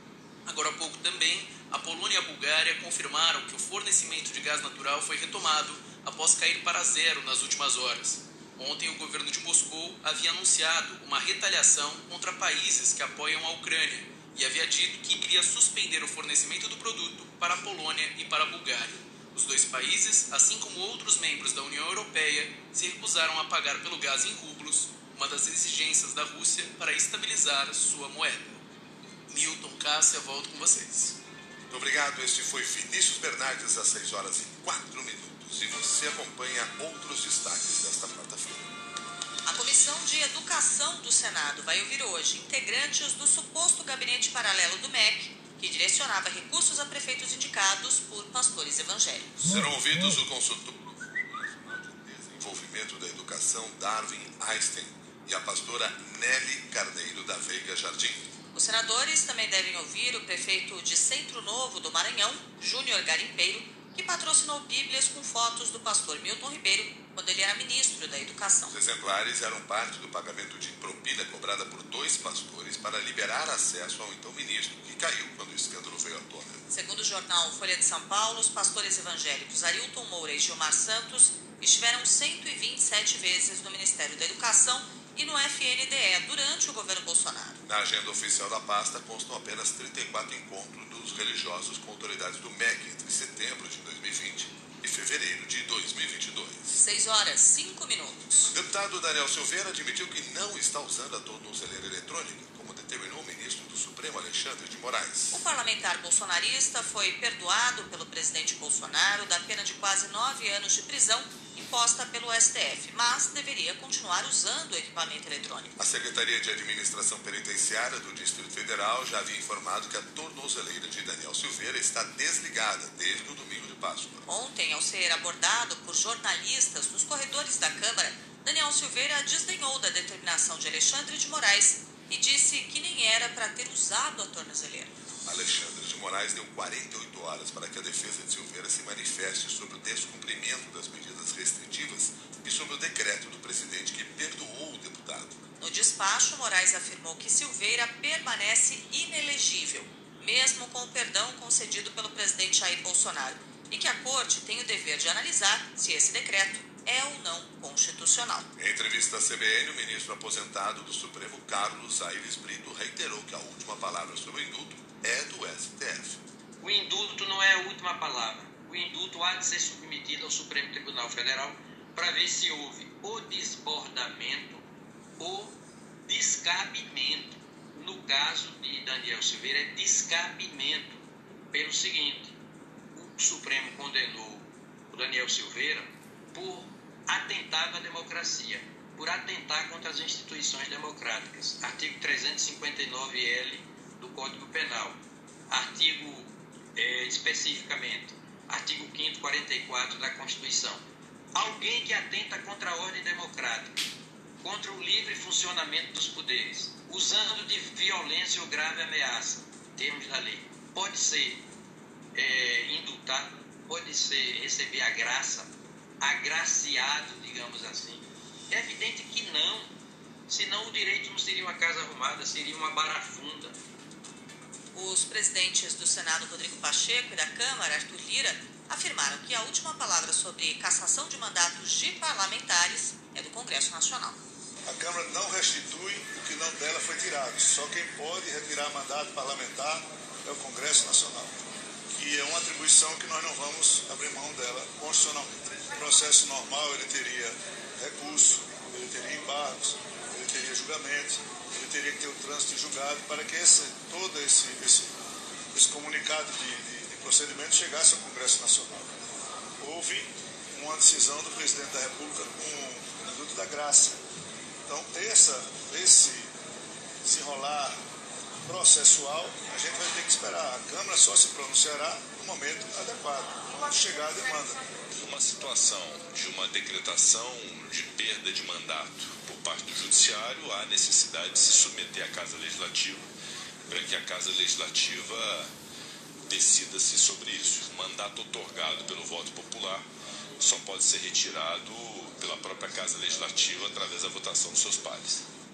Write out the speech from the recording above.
Agora há pouco também, a Polônia e a Bulgária confirmaram que o fornecimento de gás natural foi retomado após cair para zero nas últimas horas. Ontem, o governo de Moscou havia anunciado uma retaliação contra países que apoiam a Ucrânia e havia dito que iria suspender o fornecimento do produto para a Polônia e para a Bulgária. Os dois países, assim como outros membros da União Europeia, se recusaram a pagar pelo gás em rublos, uma das exigências da Rússia para estabilizar sua moeda. Milton Cássia, volto com vocês. Muito obrigado. Este foi Vinícius Bernardes às 6 horas e 4 minutos. E você acompanha outros destaques desta quarta-feira. A Comissão de Educação do Senado vai ouvir hoje integrantes do suposto gabinete paralelo do MEC, que direcionava recursos a prefeitos indicados por pastores evangélicos. Serão ouvidos o consultor de Desenvolvimento da Educação, Darwin Einstein, e a pastora Nelly Carneiro da Veiga Jardim. Os senadores também devem ouvir o prefeito de Centro Novo do Maranhão, Júnior Garimpeiro, que patrocinou Bíblias com fotos do pastor Milton Ribeiro quando ele era ministro da Educação. Os exemplares eram parte do pagamento de propina cobrada por dois pastores para liberar acesso ao então ministro, que caiu quando o escândalo veio à tona. Segundo o jornal Folha de São Paulo, os pastores evangélicos Arilton Moura e Gilmar Santos estiveram 127 vezes no Ministério da Educação e no FNDE governo Bolsonaro. Na agenda oficial da pasta constam apenas 34 encontros dos religiosos com autoridades do MEC entre setembro de 2020 e fevereiro de 2022. 6 horas, 5 minutos. O deputado Daniel Silveira admitiu que não está usando a tornozeleira eletrônica, como determinou o ministro do Supremo Alexandre de Moraes. O parlamentar bolsonarista foi perdoado pelo presidente Bolsonaro da pena de quase nove anos de prisão imposta pelo STF, mas deveria continuar usando o equipamento eletrônico. A Secretaria de Administração Penitenciária do Distrito Federal já havia informado que a tornozeleira de Daniel Silveira está desligada desde o domingo de Páscoa. Ontem, ao ser abordado por jornalistas nos corredores da Câmara, Daniel Silveira desdenhou da determinação de Alexandre de Moraes e disse que nem era para ter usado a tornozeleira. Alexandre de Moraes deu 48 horas para que a defesa de Silveira se manifeste sobre o descumprimento das medidas restritivas e sobre o decreto do presidente que perdoou o deputado. No despacho, Moraes afirmou que Silveira permanece inelegível, mesmo com o perdão concedido pelo presidente Jair Bolsonaro, e que a corte tem o dever de analisar se esse decreto é ou não constitucional. Em entrevista à CBN, o ministro aposentado do Supremo, Carlos Aires Brito, reiterou que a última palavra sobre o indulto é do STF. O indulto não é a última palavra. O indulto há de ser submetido ao Supremo Tribunal Federal para ver se houve o desbordamento ou descabimento. No caso de Daniel Silveira, é descabimento. Pelo seguinte: o Supremo condenou o Daniel Silveira por atentado à democracia, por atentar contra as instituições democráticas. Artigo 359L do Código Penal. Artigo é, especificamente, artigo 5 44 da Constituição. Alguém que atenta contra a ordem democrática, contra o livre funcionamento dos poderes, usando de violência ou grave ameaça, termos da lei, pode ser é, indultado, pode ser receber a graça agraciado, digamos assim? É evidente que não. Senão o direito não seria uma casa arrumada, seria uma barafunda. Os presidentes do Senado, Rodrigo Pacheco, e da Câmara, Arthur Lira, afirmaram que a última palavra sobre cassação de mandatos de parlamentares é do Congresso Nacional. A Câmara não restitui o que não dela foi tirado. Só quem pode retirar mandato parlamentar é o Congresso Nacional, que é uma atribuição que nós não vamos abrir mão dela constitucionalmente. No processo normal ele teria recurso, ele teria embargos, teria julgamento, ele teria que ter o trânsito julgado para que esse, todo esse, esse, esse comunicado de, de, de procedimento chegasse ao Congresso Nacional. Houve uma decisão do presidente da República com o minuto da graça. Então, essa, esse desenrolar processual, a gente vai ter que esperar. A Câmara só se pronunciará no momento adequado, quando chegar a demanda. Numa situação de uma decretação de perda de mandato Judiciário, há necessidade de se submeter à Casa Legislativa para que a Casa Legislativa decida-se sobre isso. O mandato otorgado pelo voto popular só pode ser retirado pela própria Casa Legislativa através da votação dos seus pares.